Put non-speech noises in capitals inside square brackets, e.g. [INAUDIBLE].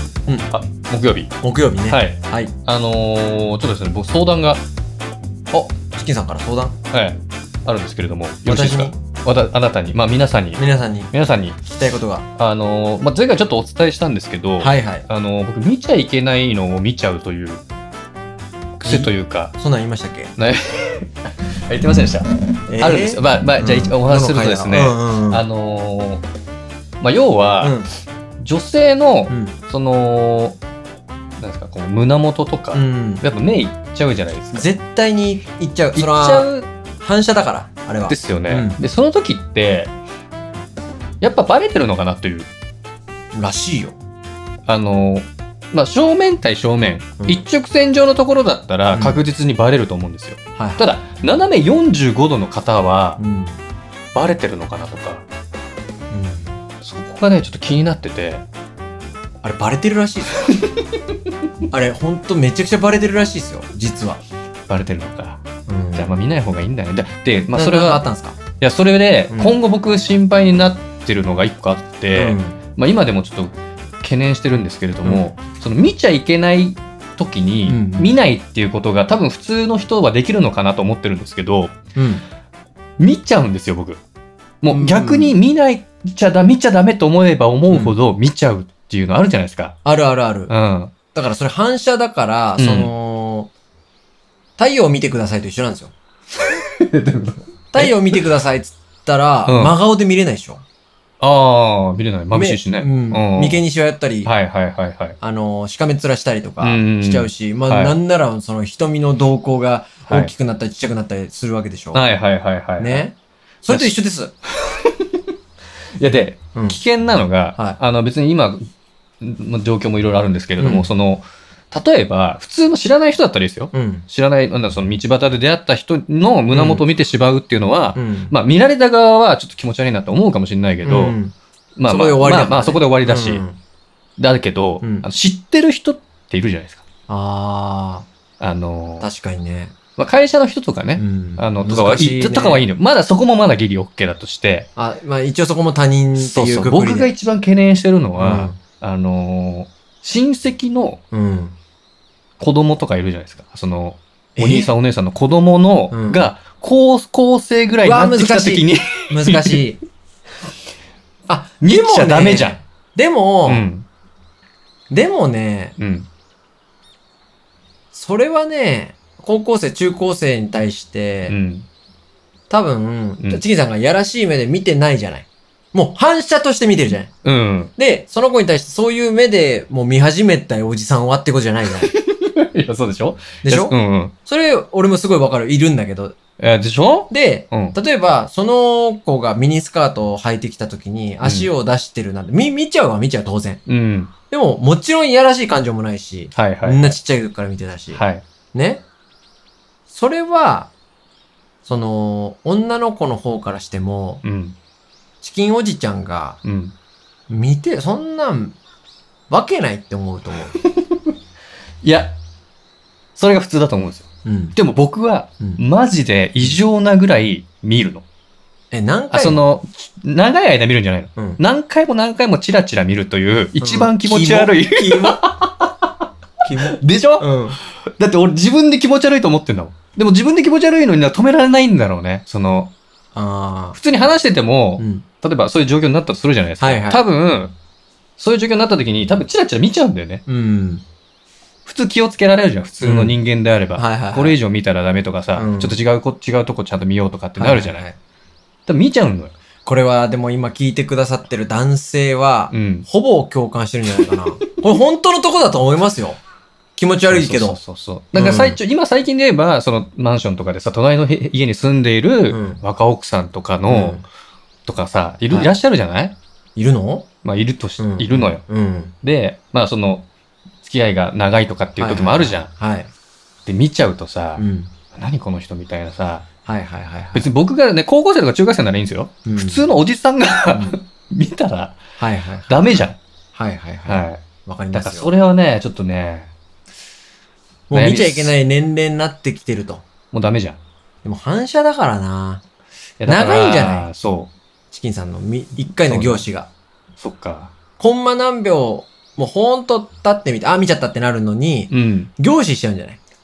うんあ木曜日。木曜日ね。。はいい。はい。あのー、ちょっとですね、僕相談が、チキンさんから相談。はい、あるんですけれども、よろしいですか私わたあなたに、まあ皆さんに、皆さんに聞皆さんに、きたいことが。あのー、まあ前回ちょっとお伝えしたんですけど、はいはい。あのー、僕見ちゃいけないのを見ちゃうという、癖というか、そんなん言いましたっけ、ね言ってませんでした。えーあるんですよ。まあ、まあ、じゃあ、一応お話しするとですね、うんうんうんあのー、まあ要は、うん女性のう、んその、なんですか、こう胸元とか、うんやっぱ目いっちゃうじゃないですか。絶対に行っちゃう。いっちそれはゃう反射だから、あれは。ですよね。うんでその時ってやっぱバレてるのかなというらしいよ。あのまあ正面対正面、うん一直線上のところだったうらん確実にバレると思うんですよ。はい。ただ斜め45度の方はうん。うんバレてるのかなとかそこがねちょっと気になっててあれ、バレてるらしいです [LAUGHS] よ。あれ、ほんとめちゃくちゃバレてるらしいですよ、実は。バレてるのか。うんじゃあまあ見ない方がいいんだよね。ででまあなそれなんかあっはたんですかいやそれでうん今後僕心配になってるのが1個あって。うんまあ、今でもちょっと懸念してるんですけれども、その見ちゃいけない時にうん見ないっていうことが多分普通の人はできるのかなと思ってるんですけどうん。見ちゃうんですよ僕もううん逆に見ないちゃだ見ちゃダメと思えば思うほど見ちゃうっていうのあるじゃないです [LAUGHS] かあるあるあるう。んだからそれ反射だから、うんその、太陽を見てくださいと一緒なんですよ。太陽を見てくださいっつったら、うん真顔で見れないでしょ。ああ見れない眩しいしね目うん。眉間にしわやったり、はいはいはいはいあの、しかめ面したりとかうんしちゃうし、まあ、はいなんならその瞳の動向がはい大きくなったりちっちゃくなったりするわけでしょ。はいはいはいはいね。それと一緒です。いやでうん危険なのが、はいあの別に今の状況もいろいろあるんですけれども、うんその例えば普通の知らない人だったらいいですようん。知らないなんだその道端で出会った人の胸元を見てしまうっていうのは、うん。まあ、見られた側はちょっと気持ち悪いなと思うかもしれないけど、うんまあそこまあで終わりだまあまあそこで終わりだし、うんだけど、うんあの知ってる人っているじゃないですか。ああのあ、確かにね。まあ、会社の人とかうね、んあのとかは難いしい、ねとかはいいのよまだそこもまだギリ OK だとして、あ、まあ一応そこも他人ってそういうそうくくり僕がで。一番懸念してるのは、うんあのー親戚のうん。子供とかいるじゃないですか。その、えお兄 [LAUGHS] さんお姉さんの子供の、うんが、高校生ぐらいになってきた時に、難しい。あ、見でもちゃねダメ [LAUGHS] じゃん。でも、うん。でもね、うん。それはね、高校生、中高生に対して、うん。多分、うんチキンさんがやらしい目で見てないじゃない。もう反射として見てるじゃない。うん。で、その子に対してそういう目でもう見始めたおじさんはってことじゃないじゃ [LAUGHS] ない。いや、そうでしょでしょ、うんうん。それ、俺もすごいわかる。いるんだけど。えーでしょで、うん。例えば、その子がミニスカートを履いてきた時に足を出してるなんて、み見ちゃうは見ちゃう当然。うん。でも、もちろんいやらしい感情もないし、はいはい。みんなちっちゃい時から見てたし、はい。ね。それは、その、女の子の方からしても、うん。チキンおじちゃんが、うん。見て、そんなん、わけないって思うと思う。いや、それが普通だと思うんですよ。うん。でも僕は、うん、マジで異常なぐらい見るの。え、何あ、回そ、の、長い間見るんじゃないの。うん、何回も何回もチラチラ見るという、一番気持ち悪い。キモ。キモ。でしょうん。だって俺自分で気持ち悪いと思ってんだもん。でも自分で気持ち悪いのには止められないんだろうね。その、あ普通に話しててもあ。う、ん。例えばそういう状況になったとするじゃないですか。はいはい多分、そういう状況になった時に多分チラチラ見ちゃうんだよね。うん。普通気をつけられるじゃん。普通の人間であれば。はいはいはい。これ以上見たらダメとかさ、うんちょっと違うこ、違うとこちゃんと見ようとかってなるじゃない。ははは多分見ちゃうのよ。これは、でも今聞いてくださってる男性は、うん。ほぼ共感してるんじゃない [LAUGHS] かな。これ本当のとこだと思いますよ。気持ち悪いけど。そうそうそうそう。だから最中、今最近で言えば、そのマンションとかでさ、隣のへ家に住んでいうんる若奥さんとかの、うんとかさ、いる、はいいらっしゃるじゃないいるのまあ、いるとし、うんいるのよ。うん。で、まあその、付き合いが長いとかっていう時もあるじゃん。はい。で、見ちゃうとさ、うん。何この人みたいなさ、はいはいはいはい。別に僕がね、高校生とか中学生ならいいんですよ。うん普通のおじさんが [LAUGHS] うん見たらはいはい。ダメじゃん。はいはいはい。はわかりい。まだからすよ。それはね、ちょっとね、もう見ちゃいけない年齢になってきてると。もうダメじゃん。いでも反射だからな。やだから長いんじゃないそう。チキンさんのみ一回の行事が。そっか。コンマ何秒、もうほんと立ってみて、あ、見ちゃったってなるのに、うん。凝視しちゃうんじ [LAUGHS] ゃない